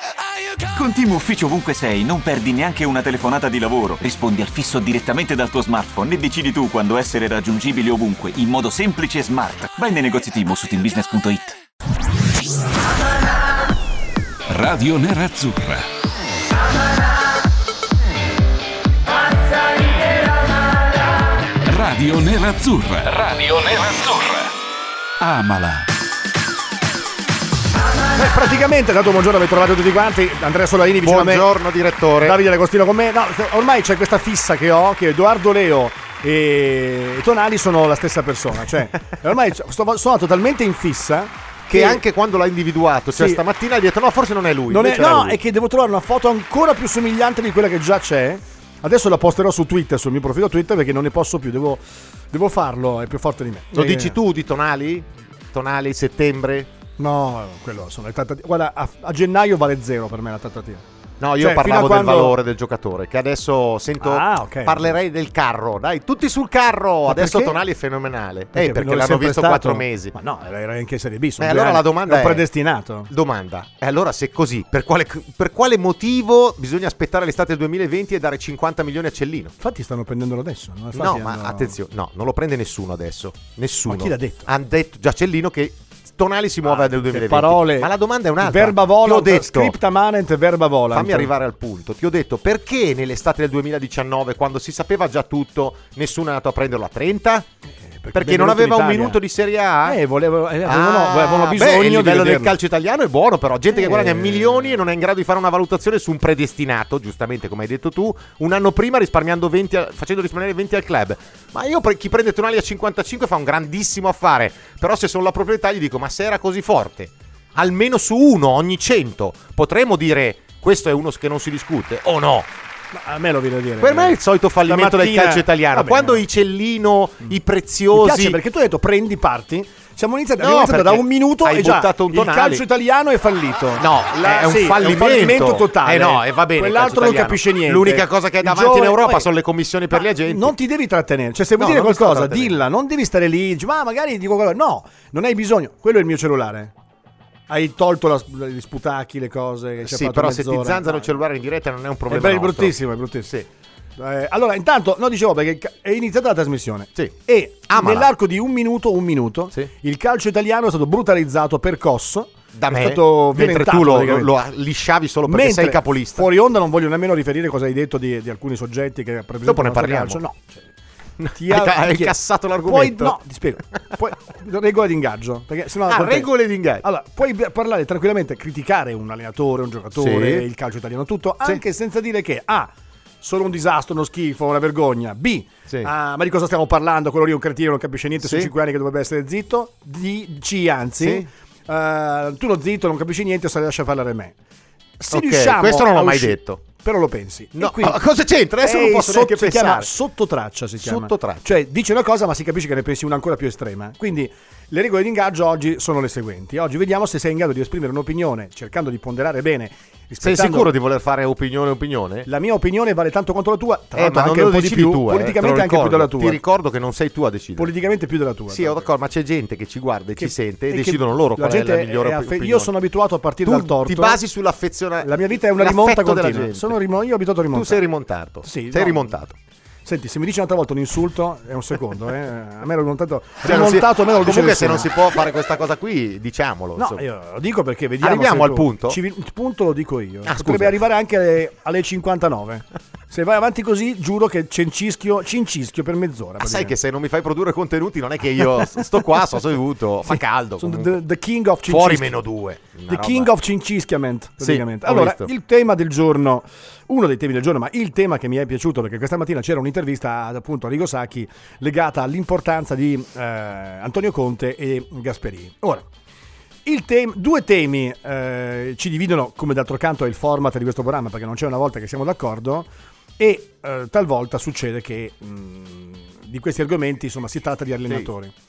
Con Team Ufficio ovunque sei non perdi neanche una telefonata di lavoro. Rispondi al fisso direttamente dal tuo smartphone e decidi tu quando essere raggiungibile ovunque, in modo semplice e smart. Vai nei negozi Team o su teambusiness.it. Radio Nerazzurra. Radio Nerazzurra. Radio Nerazzurra. Amala. Beh, Eh, praticamente, dato buongiorno, ben trovati tutti quanti. Andrea Solarini vicino a me. Buongiorno direttore. Davide D'Agostino con me. No, ormai c'è questa fissa che ho che Edoardo Leo e Tonali sono la stessa persona. Cioè, ormai sto- sono totalmente in fissa che anche quando l'ha individuato, cioè Sì. stamattina ha detto no, forse non è lui. Non è- invece era no, lui. è che devo trovare una foto ancora più somigliante di quella che già c'è. Adesso la posterò su Twitter, sul mio profilo Twitter, perché non ne posso più. Devo, devo farlo, è più forte di me. Lo Eh, dici tu di Tonali? Tonali settembre? No, quello sono le trattative. Guarda, a, a gennaio vale zero per me la trattativa. No, io Cioè, parlavo fino a del quando- valore del giocatore, che adesso sento... Ah, ok. Parlerei del carro, dai, tutti sul carro! Ma adesso perché? Tonali è fenomenale. eh, perché non è l'hanno sempre visto stato- quattro mesi. Ma no, era era anche in Serie B. E sono due allora anni. la domanda È è... un predestinato. Domanda. E allora se è così, per quale, per quale motivo bisogna aspettare l'estate 2020 e dare 50 milioni a Cellino? Infatti stanno prendendolo adesso. No, Infatti No, ma hanno- attenzione, no, non lo prende nessuno adesso. Nessuno. Ma chi l'ha detto? Hanno detto Giacellino che Tonali si muove Ah, nel che 2020. Parole. Ma la domanda è un'altra. Verba Ti ho volant, detto, scripta manent, verba volant. fammi arrivare al punto. Ti ho detto perché nell'estate del 2019, quando si sapeva già tutto, nessuno è andato a prenderlo a 30? Eh, Perché, non benvenuto in aveva un Italia. minuto di Serie A? Eh, volevo, eh, avevano, Ah, avevano beh, bisogno il livello di del vederlo. calcio italiano è buono però gente Eh. che guadagna milioni e non è in grado di fare una valutazione su un predestinato giustamente come hai detto tu un anno prima risparmiando 20 al- facendo risparmiare 20 al club ma io pre- chi prende Tonali a 55 fa un grandissimo affare però se sono la proprietà gli dico ma se era così forte almeno su uno ogni 100 potremmo dire questo è uno che non si discute o no Ma A me lo viene a dire. per me è il solito fallimento del Stamattina- calcio italiano Vabbè, quando no. i Cellino i Mm. Mi Preziosi piace perché tu hai detto prendi parti. Siamo iniziati, No, abbiamo iniziato da perché un minuto hai e già buttato un il Tonali. calcio italiano è fallito. No, La- è, un sì, fallimento. totale. Eh no, e va bene. il calcio Quell'altro non italiano. capisce niente. L'unica cosa che è Il davanti giovane- in Europa poi- sono le commissioni per Ma gli agenti. Non ti devi trattenere. Cioè, se vuoi No, dire non mi sto qualcosa, trattenendo. dilla, non devi stare lì. dici, Ma magari dico qualcosa. No, non hai bisogno. Quello è il mio cellulare. Hai tolto la- gli sputacchi, le cose. che ci ha Sì, fatto però se ti mezz'ora. zanzano No. il cellulare in diretta non è un È problema. bello, nostro. bruttissimo, è bruttissimo. Sì. Eh, allora, intanto, no, dicevo perché ca- è iniziata la trasmissione. Sì. E Amala. nell'arco di un minuto, un minuto, Sì. il calcio italiano è stato brutalizzato, percosso. Da è me, stato mentre violentato, tu lo, praticamente. lo lisciavi solo perché Mentre sei capolista. Fuori onda non voglio nemmeno riferire cosa hai detto di, di alcuni soggetti che rappresentano Dopo ne il nostro parliamo. calcio. No. cioè, ti hai, ha- hai ti- cassato Poi, l'argomento. no, ti spiego. Poi, regole di ingaggio. Perché sennò Ah, con te- regole di ingaggio. Allora, puoi b- parlare tranquillamente, criticare un allenatore, un giocatore, Sì. il calcio italiano, tutto, Sì. anche senza dire che A. Sono un disastro, uno schifo, una vergogna. B. Sì. ah, ma di cosa stiamo parlando? Quello lì è un cretino, non capisce niente. Sono Sì. 5 anni che dovrebbe essere zitto. D, C, anzi. Sì. eh, tu lo zitto, non capisci niente, se lascia parlare a me. Se Ok, riusciamo questo non l'ho a mai usci- detto. Però lo pensi. No, E quindi- ma cosa c'entra? Adesso È non il posso sotto- neanche si chiama pensare. Sottotraccia si chiama. Sottotraccia. Cioè, dice una cosa, ma si capisce che ne pensi una ancora più estrema. Quindi le regole di ingaggio oggi sono le seguenti. Oggi vediamo se sei in grado di esprimere un'opinione, cercando di ponderare bene. Sei rispettando- sicuro di voler fare opinione opinione? La mia opinione vale tanto quanto la tua, tra Eh, l'altro ma non anche lo un po' di decidi più, tu, eh, te politicamente lo anche più ricordo. della tua. Ti ricordo che non sei tu a decidere. Politicamente più della tua. Sì, ho tanto. d'accordo, ma c'è gente che ci guarda e Che- ci sente e che decidono la loro qual è la gente migliore è affe- opinione. Io sono abituato a partire Tu dal torto. Ti basi sull'affezione. La mia vita è una rimonta l'affetto della continua. gente. Sono rimo- io ho abituato a Tu rimontare. sei rimontato. Sì, sei no. rimontato. Senti, se mi dici un'altra volta un insulto, è un secondo, eh. A me l'ho rimontato, Cioè, non si- rimontato a me non lo dice Comunque, se nessuno. non si può fare questa cosa qui, diciamolo. No, insomma. io lo dico perché vediamo. Arriviamo se al tu- punto? Ci- il punto lo dico io. Ah, Potrebbe scusa. arrivare anche alle, alle 59. Se vai avanti così, giuro che cincischio, cincischio per mezz'ora. Ah, sai praticamente. che se non mi fai produrre contenuti, non è che io sto qua, sto seduto, fa Sì, caldo. Sono comunque. the, the King of Cincischio. Fuori meno due. The King of Cincischioment, praticamente. ho allora, visto. il tema del giorno, uno dei temi del giorno, ma il tema che mi è piaciuto perché questa mattina c'era un'intervista ad, appunto a Rigo Sacchi legata all'importanza di eh, Antonio Conte e Gasperini. Ora, il tem- due temi eh, ci dividono, come d'altro canto è il format di questo programma, perché non c'è una volta che siamo d'accordo e eh, talvolta succede che mh, di questi argomenti insomma si tratta di allenatori.